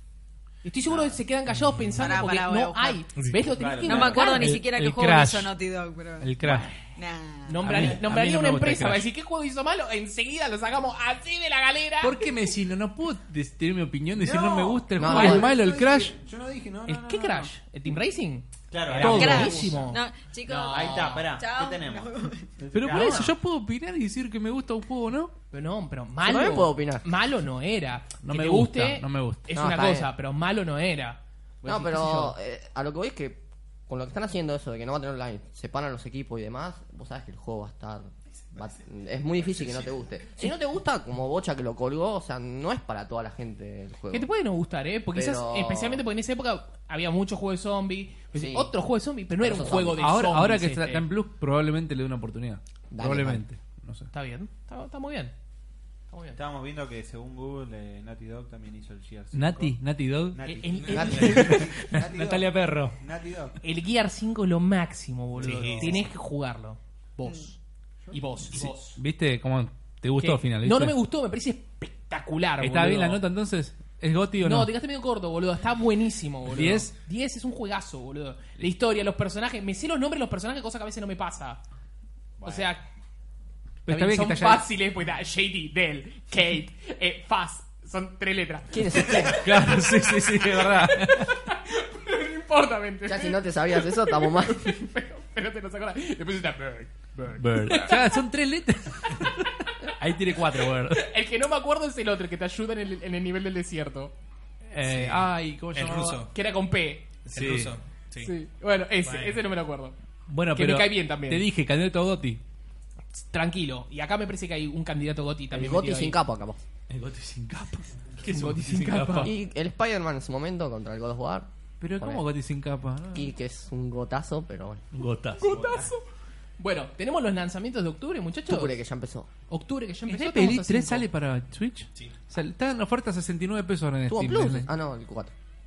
Estoy seguro que se quedan callados Mm. pensando Pará, porque pará, voy a no buscar. hay. ¿Ves? Lo tenés Vale. que No me buscar. acuerdo ni El- siquiera el qué juego Crash. hizo Naughty Dog, pero. El crash. Nah. Nombraría, A mí- nombraría a mí no una me gusta empresa el para Crash. decir qué juego hizo malo, enseguida lo sacamos así de la galera. ¿Por qué me sino? No puedo des- tener mi opinión, decir no, me gusta el No, juego, no, es malo el Yo Crash. dije- Yo no dije, no, no, ¿El no, qué no, Crash? ¿El Team Racing? no. Claro, Era era todo. Crash. buenísimo. Ah, No, chicos. No, ahí está, pará. Chao. ¿Qué tenemos? Pero por Cagón. eso yo puedo opinar y decir que me gusta un juego, ¿no? Pero no, pero malo. también puedo opinar. Malo no era. No Que me te gusta, guste no me gusta. Es No, una está cosa, bien. pero malo no era. Voy a No, decir, qué sé yo. pero eh, a lo que voy es que con lo que están haciendo eso de que no va a tener online, separan los equipos y demás, vos sabes que el juego va a estar... va- es muy difícil que no te guste. Si no te gusta, como Bocha que lo colgó, o sea, no es para toda la gente el juego. Que te puede no gustar, ¿eh? Porque Pero- quizás, especialmente porque en esa época había muchos juegos de zombies. pues, Sí. Otro juego de zombies, pero no Pero era un son juego de Ahora, zombies. ahora que está, este. está en Plus, probablemente le dé una oportunidad. Dale, probablemente. No sé. Está bien, está, está muy bien. Está muy bien. Estábamos viendo que según Google, eh, Naughty Dog también hizo el Gears. cinco. Nati, Nati Dog. Nati. El- el- el- Nati. Naughty Dog. Natalia Perro. Naughty Dog. El Gear 5 es lo máximo, boludo. Sí. Tenés que jugarlo. Vos. Y vos. Y vos. ¿Viste cómo te gustó ¿Qué? al final? No, ¿viste? no me gustó, me parece espectacular, ¿Está boludo. bien la nota entonces? ¿Es Goti o No, no? te quedaste medio corto, boludo. Está buenísimo, boludo. ¿Diez? 10 es un juegazo, boludo. La historia, los personajes. Me sé los nombres de los personajes, cosa que a veces no me pasa. O sea, Pero está bien son que te haya- fáciles, pues da Shady, Dell, Kate, eh, Faz. Son tres letras. ¿Quién es este? Claro, sí, sí, sí, es verdad. no importa, ¿me entendés? Ya si no te sabías eso, estamos mal. pero, pero te lo sacó la... Después está Bird, Bird. Bird. Ya, son tres letras. Ahí tiene cuatro, Bird. El que no me acuerdo es el otro, el que te ayuda en el, en el nivel del desierto. Eh, Ay, ¿cómo se El llamaba? ruso. Que era con P. Sí. El ruso. Sí. Sí. Bueno, ese, Bueno. ese no me lo acuerdo. Bueno, Que me pero cae bien también. Te dije, candidato a Goti. Tranquilo. Y acá me parece que hay un candidato Goti El también. Goti metido ahí. sin capa, capaz. El Goti sin capa. ¿Qué es un un Gotti Goti sin sin capa? capa? Y el Spider-Man en su momento contra el God of War. Pero ¿cómo Poné. Goti sin capa? No. Y que es un gotazo, pero bueno. Gotas. Putazo. Bueno, tenemos los lanzamientos de octubre, muchachos. Tú crees que ya empezó. Octubre que ya ¿El empezó. Dead estamos Elite a 3 cinco. sale para Switch? Sí. O sea, está en oferta 69 pesos ahora en ¿Tuvo Steam. Plus? Desde- Ah, no, el 4.